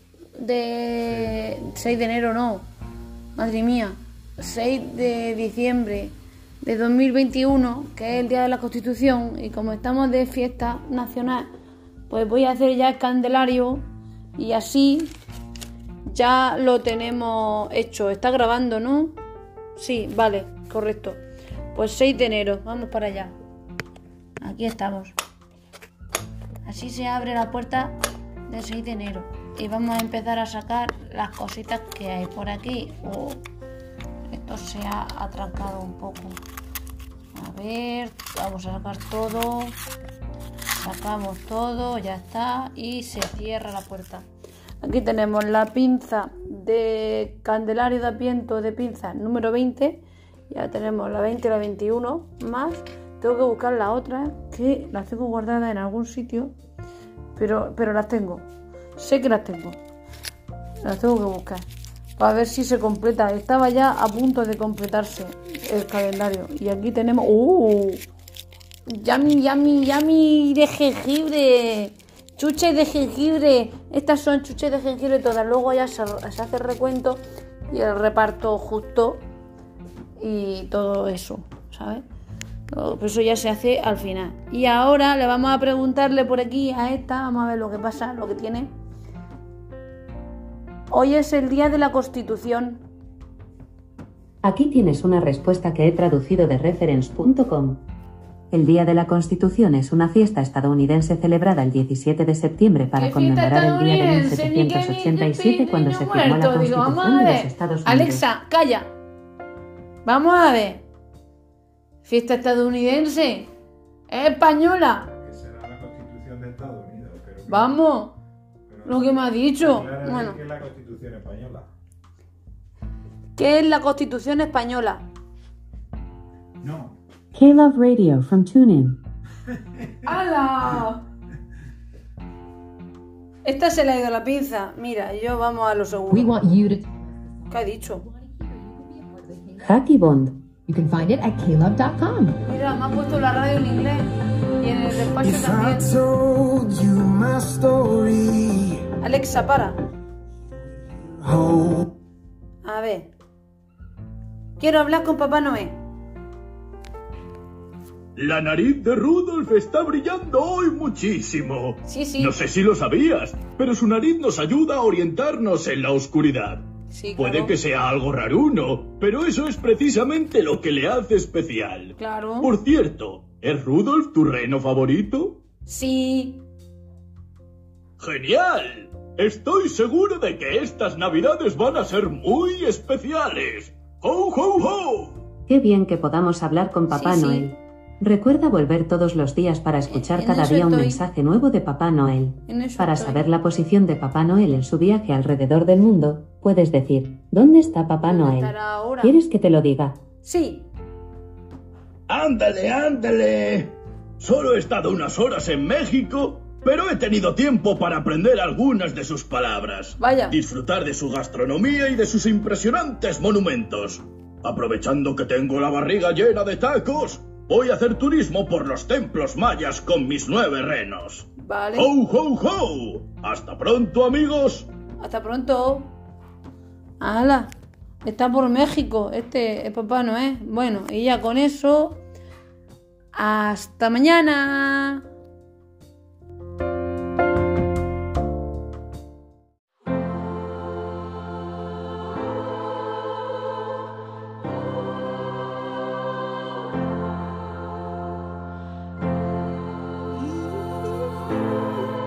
de... 6 de enero no, madre mía, 6 de diciembre de 2021, que es el Día de la Constitución, y como estamos de fiesta nacional, pues voy a hacer ya el candelario y así ya lo tenemos hecho. Está grabando, ¿no? Sí, vale, correcto. Pues 6 de enero, vamos para allá. Aquí estamos. Así se abre la puerta del 6 de enero. Y vamos a empezar a sacar las cositas que hay por aquí. Oh, esto se ha atrancado un poco. A ver, vamos a sacar todo. Sacamos todo, ya está. Y se cierra la puerta. Aquí tenemos la pinza de Candelario de Apiento de pinza número 20. Ya tenemos la 20 y la 21 más. Tengo que buscar la otra que las tengo guardadas en algún sitio. Pero, pero las tengo. Sé que las tengo. Las tengo que buscar. Para ver si se completa. Estaba ya a punto de completarse el calendario. Y aquí tenemos. ¡Uh! Yami, yami, yami de jengibre. Chuches de jengibre. Estas son chuches de jengibre todas. Luego ya se, se hace el recuento y el reparto justo. Y todo eso, ¿sabes? Todo eso ya se hace al final. Y ahora le vamos a preguntarle por aquí a esta. Vamos a ver lo que pasa, lo que tiene. Hoy es el día de la Constitución. Aquí tienes una respuesta que he traducido de reference.com. El Día de la Constitución es una fiesta estadounidense celebrada el 17 de septiembre para ¿Qué fiesta conmemorar el día de estadounidense? Ni que ni- 1787 ni- cuando se firmó la Constitución de los. Estados Unidos. Alexa, calla. Vamos a ver. Fiesta estadounidense. Es española. Que será la Constitución de Estados Unidos. Pero que- Vamos. pero Lo que me ha dicho. Bueno. que es la Constitución española. ¿Qué es la Constitución española? No. K-Love Radio from TuneIn. ¡Hala! Esta se le ha ido la pinza. Mira, yo vamos a lo We seguro. want you to. ¿Qué ha dicho? Hacky Bond. You can find it at klove.com. Mira, me ha puesto la radio en inglés. Y en el despacho If I también. told you my story, Alexa, para. oh, A ver. Quiero hablar con Papá Noé. La nariz de Rudolf está brillando hoy muchísimo. Sí, sí. No sé si lo sabías, pero su nariz nos ayuda a orientarnos en la oscuridad. Sí, Puede claro. que sea algo raruno, pero eso es precisamente lo que le hace especial. Claro. Por cierto, ¿es Rudolf tu reno favorito? Sí. ¡Genial! Estoy seguro de que estas navidades van a ser muy especiales. ¡Ho, ho, ho! Qué bien que podamos hablar con Papá Sí, sí. Recuerda volver todos los días para escuchar En cada día un mensaje nuevo de Papá Noel. Para estoy. saber la posición de Papá Noel en su viaje alrededor del mundo, puedes decir, ¿dónde está Papá ¿Dónde Noel? ¿Quieres que te lo diga? Sí. Ándale, ándale. Solo he estado unas horas en México, pero he tenido tiempo para aprender algunas de sus palabras. Vaya. Disfrutar de su gastronomía y de sus impresionantes monumentos. Aprovechando que tengo la barriga llena de tacos, voy a hacer turismo por los templos mayas con mis nueve renos. Vale. ¡Ho, ho, ho! ¡Hasta pronto, amigos! Hasta pronto. ¡Hala! Está por México. Este es Papá Noé. Bueno, y ya con eso. Hasta mañana.